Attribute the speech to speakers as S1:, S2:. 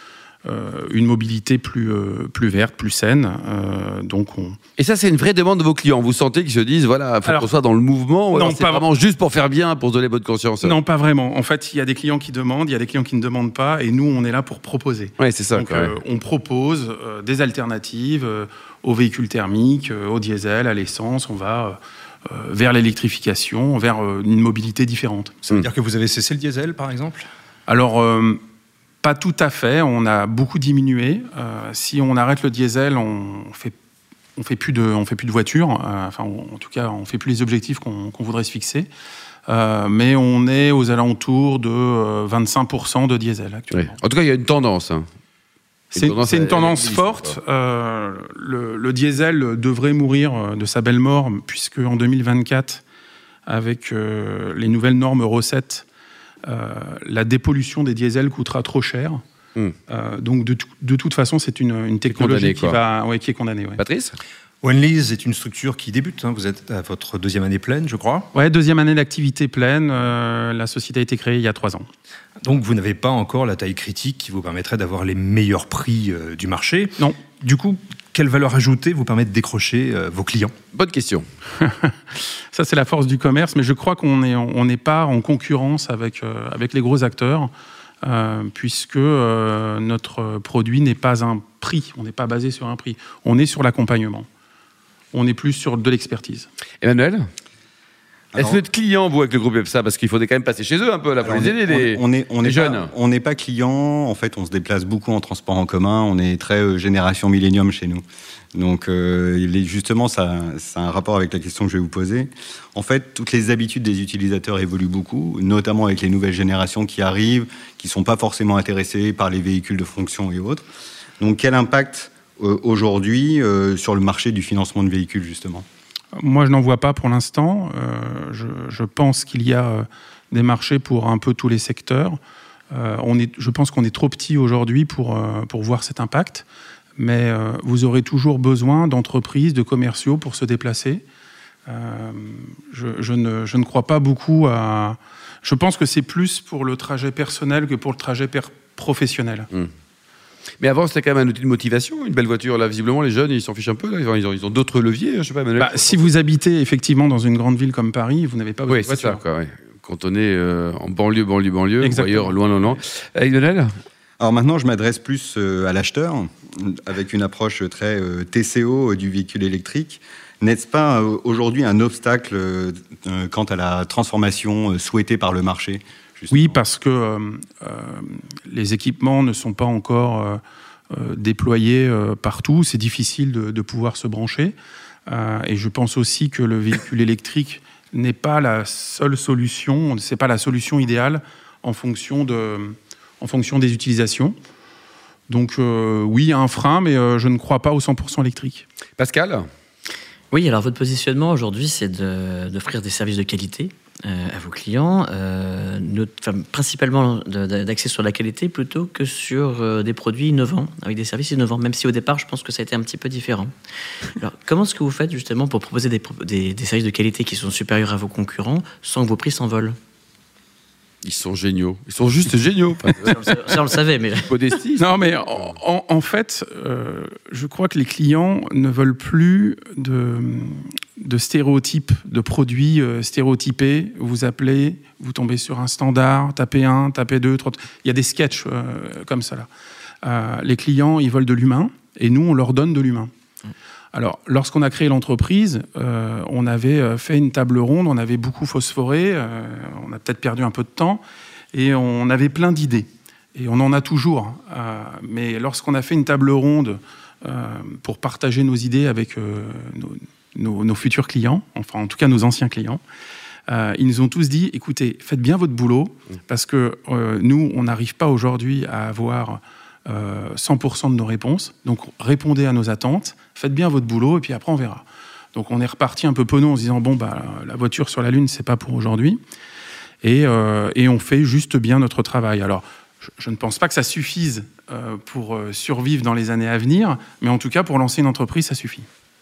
S1: une mobilité plus, euh, plus verte, plus saine. Euh, donc on,
S2: Et ça, c'est une vraie demande de vos clients. Vous sentez qu'ils se disent, voilà, faut
S1: Alors-
S2: qu'on soit dans le mouvement. ou
S1: Non,
S2: c'est
S1: pas-
S2: vraiment juste pour faire bien, pour se donner bonne conscience.
S1: Non, pas vraiment. En fait, il y a des clients qui demandent, il y a des clients qui ne demandent pas, et nous, on est là pour proposer.
S2: Ouais, c'est ça.
S1: Donc,
S2: quoi, ouais.
S1: euh, on propose euh, des alternatives euh, aux véhicules thermiques, euh, au diesel, à l'essence. On va euh, vers l'électrification, vers euh, une mobilité différente.
S3: Ça veut dire que vous avez cessé le diesel, par exemple?
S1: Alors, euh, pas tout à fait. On a beaucoup diminué. Euh, si on arrête le diesel, on fait on fait plus de on fait plus de voitures. Euh, enfin, on- en tout cas, on fait plus les objectifs qu'on voudrait se fixer. Euh, mais on est aux alentours de euh, 25% de diesel actuellement.
S2: En tout cas, il y a une tendance. hein.
S1: C'est
S2: tendance
S1: une tendance forte. Euh, le, le diesel devrait mourir de sa belle mort, puisque en 2024, avec les nouvelles normes Euro 7, euh, la dépollution des diesels coûtera trop cher.
S2: Hmm.
S1: Euh, donc de, tout- de toute façon, c'est une, une technologie qui, va, ouais, qui est condamnée. Ouais.
S2: Patrice
S3: OneLease est une structure qui débute. hein. Vous êtes à votre deuxième année pleine, je crois.
S1: Ouais, deuxième année d'activité pleine. euh, la société a été créée il y a trois ans.
S3: Donc vous n'avez pas encore la taille critique qui vous permettrait d'avoir les meilleurs prix euh, du marché.
S1: Non.
S3: Du coup, quelle valeur ajoutée vous permet de décrocher euh, vos clients?
S2: Bonne question.
S1: Ça, c'est la force du commerce, mais je crois qu'on n'est on n'est pas en concurrence avec, euh, avec les gros acteurs, euh, puisque euh, notre produit n'est pas un prix, on n'est pas basé sur un prix, on est sur l'accompagnement. On est plus sur de l'expertise.
S2: Emmanuel? Est-ce que vous êtes client, vous, avec le groupe EPSA Parce qu'il faudrait quand même passer chez eux un peu, là, pour les
S4: on est-
S2: aider, les,
S4: on est, on
S2: les
S4: est
S2: jeunes.
S4: Pas, on n'est pas client. En fait, on se déplace beaucoup en transport en commun. On est très euh, génération millénium chez nous. Donc, euh, justement, ça, ça a un rapport avec la question que je vais vous poser. En fait, toutes les habitudes des utilisateurs évoluent beaucoup, notamment avec les nouvelles générations qui arrivent, qui sont pas forcément intéressées par les véhicules de fonction et autres. Donc, quel impact euh, aujourd'hui sur le marché du financement de véhicules, justement?
S1: Moi, je n'en vois pas pour l'instant. Euh, je, pense qu'il y a euh, des marchés pour un peu tous les secteurs. Euh, on est, je pense qu'on est trop petit aujourd'hui pour, pour voir cet impact. Mais vous aurez toujours besoin d'entreprises, de commerciaux pour se déplacer. Je, ne, je ne crois pas beaucoup à. Je pense que c'est plus pour le trajet personnel que pour le trajet professionnel.
S2: Mais avant, c'était quand même un outil de motivation, une belle voiture. Là, visiblement, les jeunes, ils s'en fichent un peu. là. Ils ont, ils ont, ils ont d'autres leviers, je sais pas, Emmanuel.
S1: Bah, si vous habitez effectivement dans une grande ville comme Paris, vous n'avez pas besoin
S2: oui, ça,
S1: voiture.
S2: quoi. ouais. Quand on est euh, en banlieue, banlieue, banlieue, ou ailleurs, loin, loin, loin. Avec Lionel
S4: Alors maintenant, je m'adresse plus euh, à l'acheteur, avec une approche très euh, TCO du véhicule électrique. N'est-ce pas aujourd'hui un obstacle quant à la transformation souhaitée par le marché? Justement
S1: Oui, parce que euh, euh, les équipements ne sont pas encore euh, déployés euh, partout. C'est difficile de, de pouvoir se brancher. Euh, et je pense aussi que le véhicule électrique n'est pas la seule solution, c'est pas la solution idéale en fonction, de, en fonction des utilisations. Donc euh, oui, un frein, mais euh, je ne crois pas au 100% électrique.
S2: Pascal?
S5: Oui, alors votre positionnement aujourd'hui, c'est de- d'offrir des services de qualité à vos clients, euh, enfin, principalement d'axer sur la qualité plutôt que sur euh, des produits innovants, avec des services innovants, même si au départ, je pense que ça a été un petit peu différent. Alors, comment est-ce que vous faites justement pour proposer des, pro- des- des services de qualité qui sont supérieurs à vos concurrents sans que vos prix s'envolent?
S2: Ils sont géniaux. Ils sont juste géniaux.
S5: ça, on le savait, mais
S2: Modestie.
S1: Non, mais en, en- en fait, euh, je crois que les clients ne veulent plus de, de stéréotypes, de produits euh, stéréotypés. Vous appelez, vous tombez sur un standard, tapez un, tapez deux, trois. Il y a des sketchs euh, comme ça là. Euh, les clients, ils veulent de l'humain, et nous, on leur donne de l'humain. Alors, lorsqu'on a créé l'entreprise, on avait fait une table ronde, on avait beaucoup phosphoré, on a peut-être perdu un peu de temps, et on avait plein d'idées. Et on en a toujours. euh, mais lorsqu'on a fait une table ronde pour partager nos idées avec nos, nos- nos futurs clients, enfin en tout cas nos anciens clients, euh, ils nous ont tous dit, écoutez, faites bien votre boulot, parce que euh, nous, on n'arrive pas aujourd'hui à avoir euh, 100% de nos réponses. Donc répondez à nos attentes, faites bien votre boulot, et puis après on verra. Donc on est reparti un peu penaud en se disant, bon, bah, la voiture sur la Lune, c'est pas pour aujourd'hui. Et, euh, et on fait juste bien notre travail. Alors, je, ne pense pas que ça suffise euh, pour euh, survivre dans les années à venir, mais en tout cas, pour lancer une entreprise, ça suffit.